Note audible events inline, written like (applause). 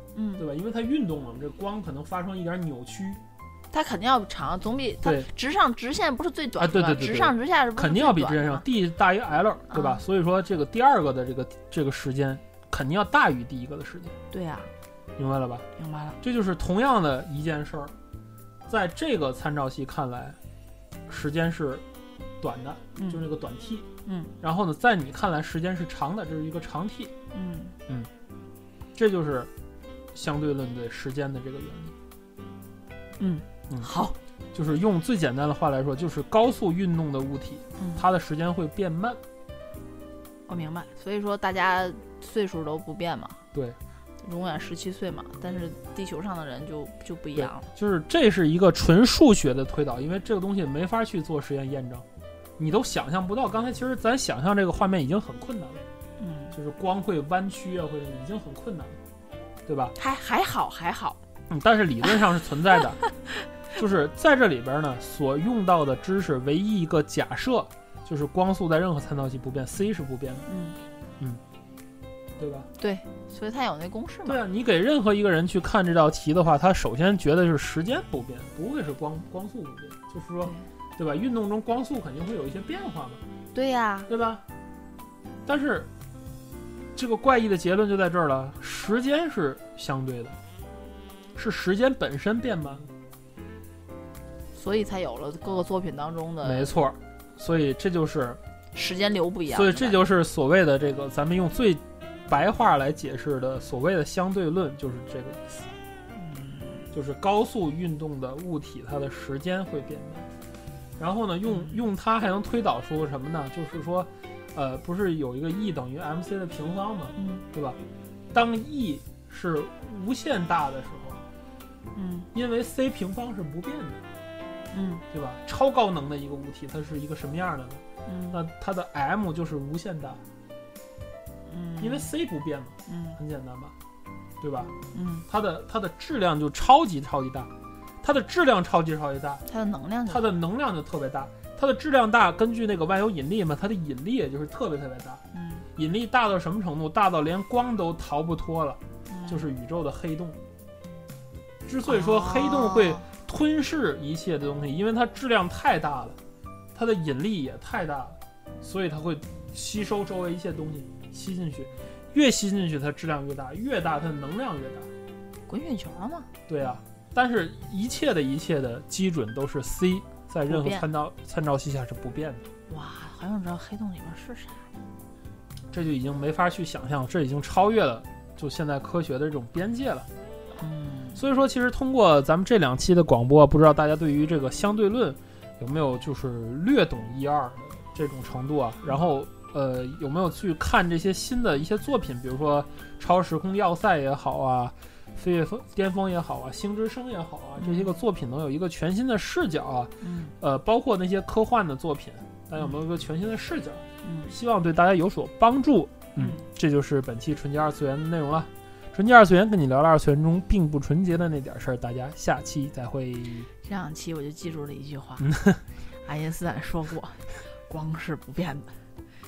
对嗯，吧？因为它运动嘛，这光可能发生一点扭曲，它肯定要长，总比它对直上直线不是最短啊对的吧，对对对直上直下是不是肯定要比最之前短的上吗 d 大于 l，对吧？嗯所以说这个第二个的这个这个时间肯定要大于第一个的时间，对呀，明白了吧？明白了，这就是同样的一件事儿，在这个参照系看来，时间是短的，嗯就是那个短 t。嗯。然后呢，在你看来，时间是长的，这是一个长 t。嗯这就是相对论对时间的这个原理，嗯好，就是用最简单的话来说，就是高速运动的物体，嗯，它的时间会变慢。我明白，所以说大家岁数都不变嘛，对，永远十七岁嘛，但是地球上的人就就不一对样了，就是这是一个纯数学的推导，因为这个东西没法去做实验验证，你都想象不到。刚才其实咱想象这个画面已经很困难了。嗯，就是光会弯曲啊，或者已经很困难了，对吧？还还好还好，嗯，但是理论上是存在的。就是在这里边呢，所用到的知识唯一一个假设就是光速在任何参照系不变，c 是不变的，嗯，对吧？对，所以它有那公式嘛对，啊，你给任何一个人去看这道题的话，他首先觉得是时间不变，不会是光光速不变，就是说，对吧？啊运动中光速肯定会有一些变化嘛，对呀，对吧？但是这个怪异的结论就在这儿了：时间是相对的，是时间本身变慢。所以才有了各个作品当中没的错儿，所以这就是，时间流不一样所的以感觉，这就是所谓的这个，咱们用最白话来解释的所谓的相对论，就是这个意思，就是高速运动的物体它的时间会变慢。然后呢，用用它还能推导出什么呢？就是说，呃，不是有一个 E 等于 mc 的平方吗？嗯对吧？当 e 是无限大的时候，嗯因为 c 平方是不变的，嗯对吧？超高能的一个物体，它是一个什么样的呢？嗯那它的 m 就是无限大，嗯，因为 c 不变嘛，嗯很简单吧，对吧？嗯，它的它的质量就超级超级大，它的质量超级超级大，它的能量就它的能量就特别大，它的质量大，根据那个万有引力嘛，它的引力也就是特别特别大，嗯引力大到什么程度？大到连光都逃不脱了。嗯就是宇宙的黑洞。之所以说黑洞会哦吞噬一切的东西，因为它质量太大了，它的引力也太大了，所以它会吸收周围一切东西吸进去，越吸进去它质量越大，越大它能量越大。滚雪球嘛，对啊，但是一切的一切的基准都是 c 在任何不变参照参照系下是不变的，哇，好想知道黑洞里面是啥。这就已经没法去想象，这已经超越了就现在科学的这种边界了。嗯，所以说，其实通过咱们这两期的广播，不知道大家对于这个相对论有没有就是略懂一二的这种程度啊？然后呃，有没有去看这些新的一些作品，比如说《超时空要塞》也好啊，《飞越峰巅峰》也好啊，《星之声》也好啊，这些个作品能有一个全新的视角啊？嗯呃，包括那些科幻的作品，大家有没有一个全新的视角？啊嗯，希望对大家有所帮助。嗯，这就是本期纯洁二次元的内容了。纯洁二次元跟你聊聊二次元中并不纯洁的那点事儿，大家下期再会。上期我就记住了一句话，嗯 (laughs) 爱因斯坦说过，光是不变的，